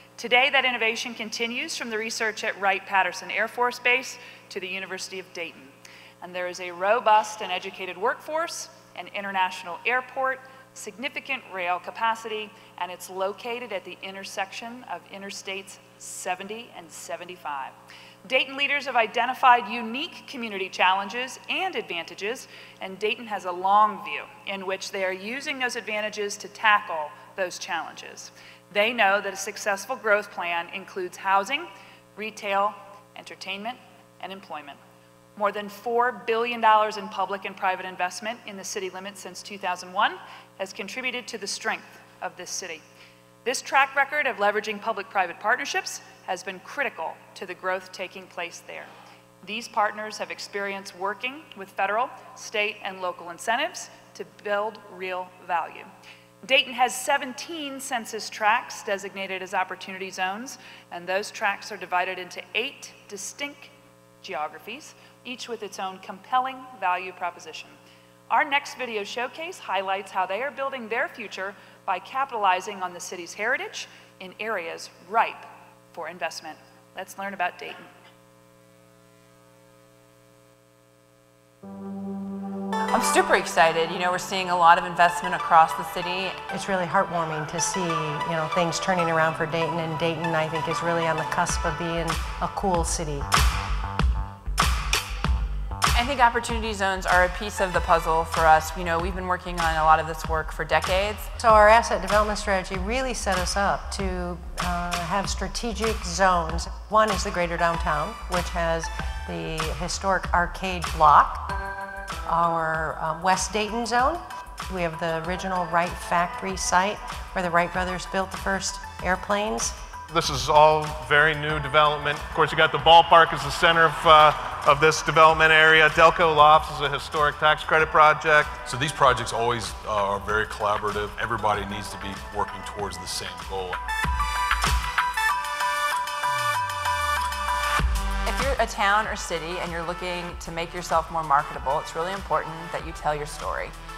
Today, that innovation continues from the research at Wright-Patterson Air Force Base to the University of Dayton. And there is a robust and educated workforce, an international airport, significant rail capacity, and it's located at the intersection of Interstates 70 and 75. Dayton leaders have identified unique community challenges and advantages, and Dayton has a long view in which they are using those advantages to tackle those challenges. They know that a successful growth plan includes housing, retail, entertainment, and employment. More than $4 billion in public and private investment in the city limits since 2001 has contributed to the strength of this city. This track record of leveraging public-private partnerships has been critical to the growth taking place there. These partners have experience working with federal, state, and local incentives to build real value. Dayton has 17 census tracts designated as opportunity zones, and those tracts are divided into eight distinct geographies, each with its own compelling value proposition. Our next video showcase highlights how they are building their future by capitalizing on the city's heritage in areas ripe for investment. Let's learn about Dayton. I'm super excited. You know, we're seeing a lot of investment across the city. It's really heartwarming to see, you know, things turning around for Dayton, and Dayton, I think, is really on the cusp of being a cool city. I think opportunity zones are a piece of the puzzle for us. You know, we've been working on a lot of this work for decades. So our asset development strategy really set us up to uh, have strategic zones. One is the greater downtown, which has the historic arcade block. Our uh, West Dayton zone, we have the original Wright factory site where the Wright brothers built the first airplanes. This is all very new development. Of course, you got the ballpark as the center of, uh, of this development area. Delco Lofts is a historic tax credit project. So these projects always uh, are very collaborative. Everybody needs to be working towards the same goal. If you're a town or city and you're looking to make yourself more marketable, it's really important that you tell your story.